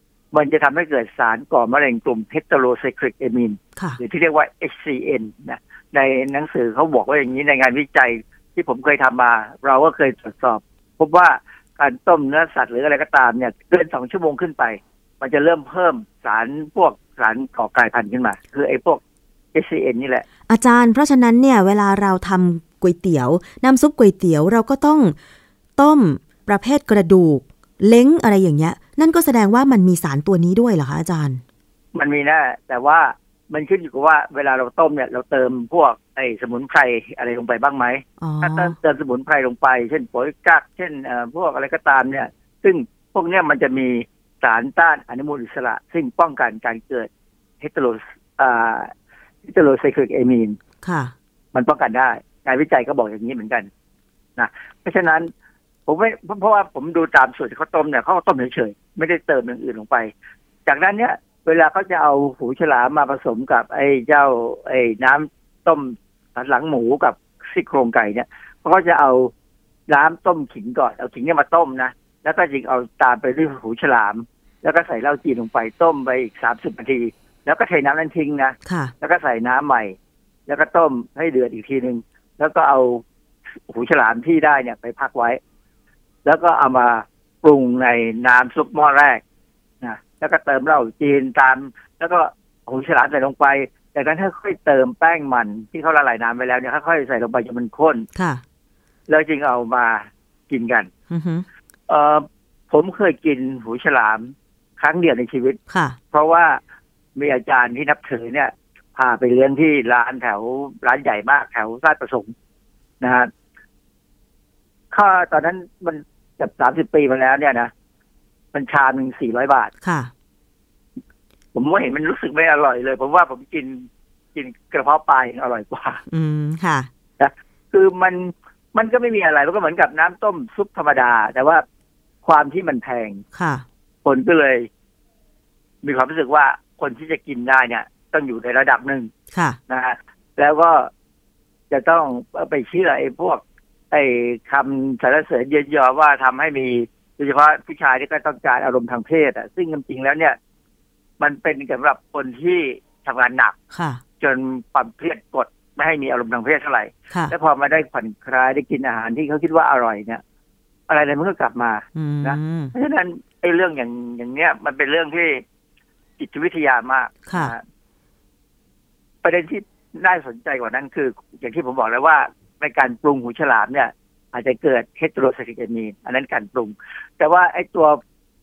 มันจะทำให้เกิดสารก่อมะเร็งกลุ่มเฮตโรไซคลิกเอมิน ค่ะ หรือที่เรียกว่า HCN นะ ในหนังสือเขาบอกว่าอย่างนี้ในงานวิจัยที่ผมเคยทำมา เราก็เคยตรวจสอบ พบว่าการต้มเนื้อสัตว์หรืออะไรก็ตามเนี่ยเกินสองชั่วโมงขึ้นไป มันจะเริ่มเพิ่มสารพวกสารก่อกลายพันธุ์ขึ้นมา คือไอ้พวก HCN นี่แหละ อาจารย์เพราะฉะนั้นเนี่ยเวลาเราทำก๋วยเตี๋ยวน้ำซุปก๋วยเตี๋ยวเราก็ต้องต้มประเภทกระดูก เล้งอะไรอย่างเงี้ย นั่นก็แสดงว่ามันมีสารตัวนี้ด้วยเหรอคะอาจารย์ มันมีแน่แต่ว่ามันขึ้นอยู่กับว่าเวลาเราต้มเนี่ย เราเติมพวกไอ้สมุนไพรอะไรลงไปบ้างไหม อ๋อ ถ้าเติมเติมสมุนไพรลงไป เช่นปุ๋ยกักเช่นเอ่อพวกอะไรก็ตามเนี่ย ซึ่งพวกเนี้ยมันจะมีสารต้านอนุมูลอิสระ ซึ่งป้องกันการเกิดเฮตโรเฮตโรไซคลิกเอมีน ค่ะ มันป้องกันได้งานวิจัยก็บอกอย่างนี้เหมือนกันนะเพราะฉะนั้นผมไม่เพราะเพราะว่าผมดูตามสูตรที่เขาต้มเนี่ยเขาก็ต้มเฉยๆไม่ได้เติมอย่างอื่นลงไป จากนั้นเนี่ย เวลาเขาจะเอาหูฉลามมาผสมกับ ไอ้เจ้า ไอ้น้ำต้มสันหลังหมูกับซี่โครงไก่เนี่ยเขาก็จะเอาน้ำต้มขิงก่อนเอาขิงเนี่ยมาต้มนะแล้วก็จิงเอาตามไปด้วยหูฉลาม แล้วก็ใส่เหล้าจีนลงไปต้มไปอีกสามสิบนาที แล้วก็เทน้ำนั้นทิ้งนะ ค่ะ แล้วก็ใส่น้ำใหม่ แล้วก็ต้มให้เดือดอีกทีหนึ่ง แล้วก็เอาหูฉลามที่ได้เนี่ยไปพักไว้ แล้วก็เอามาปรุงในน้ำซุปหม้อแรกนะ แล้วก็เติมเหล้าจีนตาม แล้วก็หูฉลามใส่ลงไป จากนั้นค่อยๆเติมแป้งมันที่เขาละลายน้ำไปแล้วเนี่ยค่อยๆใส่ลงไปจนมันข้น ค่ะ แล้วจึงเอามากินกัน อือฮึ เออผมเคยกินหูฉลาม ครั้งเดียวในชีวิต ค่ะ เพราะว่ามีอาจารย์ที่นับถือเนี่ย พาไปเลี้ยงที่ร้านแถวร้านใหญ่มากแถวราชประสงค์นะฮะค่าตอนนั้นมันเกือบสามสิบปีมาแล้วเนี่ยนะ มันชามหนึ่งสี่ร้อยบาท ค่ะ ผมว่าเห็นมันรู้สึกไม่อร่อยเลย ผมว่าผมกินกินกระเพาะปลายังอร่อยกว่า อืม ค่ะ คือมัน มันก็ไม่มีอะไรมันก็เหมือนกับน้ำต้มซุปธรรมดา แต่ว่าความที่มันแพง ค่ะ คนก็เลย มีความรู้สึกว่าคนที่จะกินได้เนี่ย ต้องอยู่ในระดับหนึ่ง ค่ะ นะฮะแล้วก็จะต้องไปเชื่อไอ้พวก ไอ้คำสรรเสริญเยินยอว่าทำให้มีโดยเฉพาะผู้ชายที่ก็ต้องการอารมณ์ทางเพศอะซึ่งจริงๆแล้วเนี่ย มันเป็นสำหรับคนที่ทำงานหนัก ค่ะ จนความเครียดกดไม่ให้มีอารมณ์ทางเพศเท่าไหร่ ค่ะ แล้วพอมาได้ผ่อนคลายได้กินอาหารที่เขาคิดว่าอร่อยเนี่ย อะไรอะไรมันก็กลับมา อื นะ ม เพราะฉะนั้นไอ้เรื่องอย่างอย่างเนี้ย มันเป็นเรื่องที่จิตวิทยามาก ค่ะ นะฮะประเด็นที่น่าสนใจกว่านั้นคือ อย่างที่ผมบอกแล้วว่า ในการปรุงหูฉลามเนี่ย อาจจะเกิดเฮตโรไซคลิกมีนอันนั้นการปรุง แต่ว่าไอ้ตัว